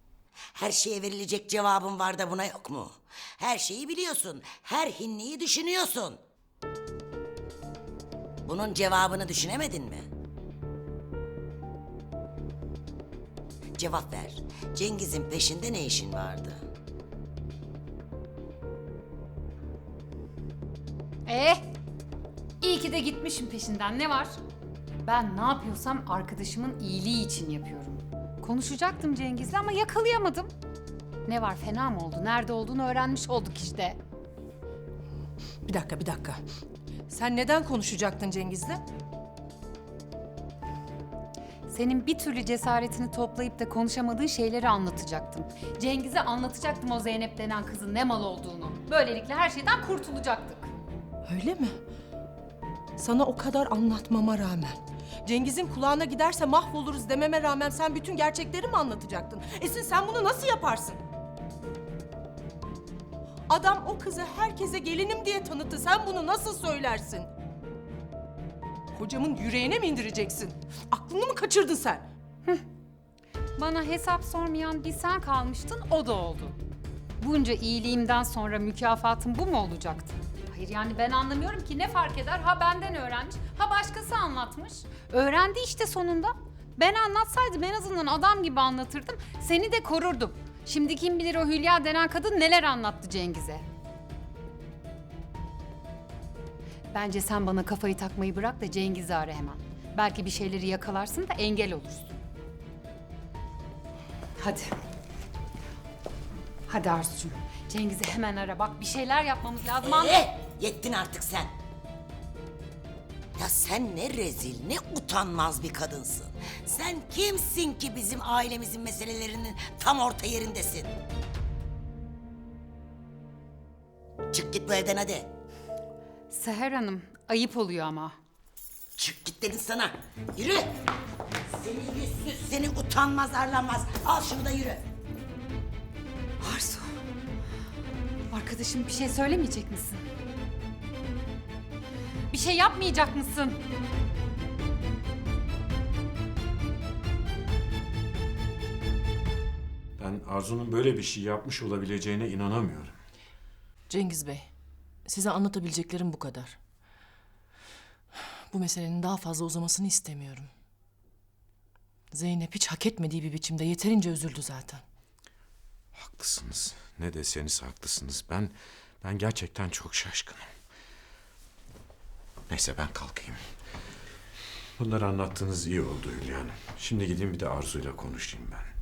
Her şeye verilecek cevabın var da buna yok mu? Her şeyi biliyorsun. Her hinliyi düşünüyorsun. Bunun cevabını düşünemedin mi? Cevap ver. Cengiz'in peşinde ne işin vardı? Eh, iyi ki de gitmişim peşinden. Ne var? Ben ne yapıyorsam arkadaşımın iyiliği için yapıyorum. Konuşacaktım Cengiz'le ama yakalayamadım. Ne var fena mı oldu? Nerede olduğunu öğrenmiş olduk işte. Bir dakika, bir dakika. Sen neden konuşacaktın Cengiz'le? Senin bir türlü cesaretini toplayıp da konuşamadığın şeyleri anlatacaktım. Cengiz'e anlatacaktım o Zeynep denen kızın ne mal olduğunu. Böylelikle her şeyden kurtulacaktık. Öyle mi? Sana o kadar anlatmama rağmen, Cengiz'in kulağına giderse mahvoluruz dememe rağmen sen bütün gerçekleri mi anlatacaktın? Esin sen bunu nasıl yaparsın? Adam o kızı herkese gelinim diye tanıttı. Sen bunu nasıl söylersin? Kocamın yüreğine mi indireceksin? Aklını mı kaçırdın sen? Bana hesap sormayan bir sen kalmıştın, o da oldu. Bunca iyiliğimden sonra mükafatım bu mu olacaktı? Hayır yani ben anlamıyorum ki ne fark eder? Ha benden öğrenmiş, ha başkası anlatmış. Öğrendi işte sonunda. Ben anlatsaydım en azından adam gibi anlatırdım. Seni de korurdum. Şimdi kim bilir o Hülya denen kadın neler anlattı Cengiz'e. Bence sen bana kafayı takmayı bırak da Cengiz'i ara hemen. Belki bir şeyleri yakalarsın da engel olursun. Hadi. Hadi Arzucuğum. Cengiz'i hemen ara. Bak bir şeyler yapmamız lazım. Anla- Eh, yettin artık sen. Ya sen ne rezil, ne utanmaz bir kadınsın. Sen kimsin ki bizim ailemizin meselelerinin tam orta yerindesin? Çık git bu evden hadi. Seher Hanım, ayıp oluyor ama. Çık git dedim sana. Yürü. Seni yüzsüz, seni utanmaz, arlanmaz. Al şunu da yürü. Arzu. Arkadaşım bir şey söylemeyecek misin? Bir şey yapmayacak mısın? Ben Arzu'nun böyle bir şey yapmış olabileceğine inanamıyorum. Cengiz Bey, size anlatabileceklerim bu kadar. Bu meselenin daha fazla uzamasını istemiyorum. Zeynep hiç hak etmediği bir biçimde yeterince üzüldü zaten. Haklısınız. Ne deseniz haklısınız. Ben ben gerçekten çok şaşkınım. Neyse ben kalkayım. Bunları anlattığınız iyi oldu Hülya Hanım. Şimdi gideyim bir de Arzu'yla konuşayım ben.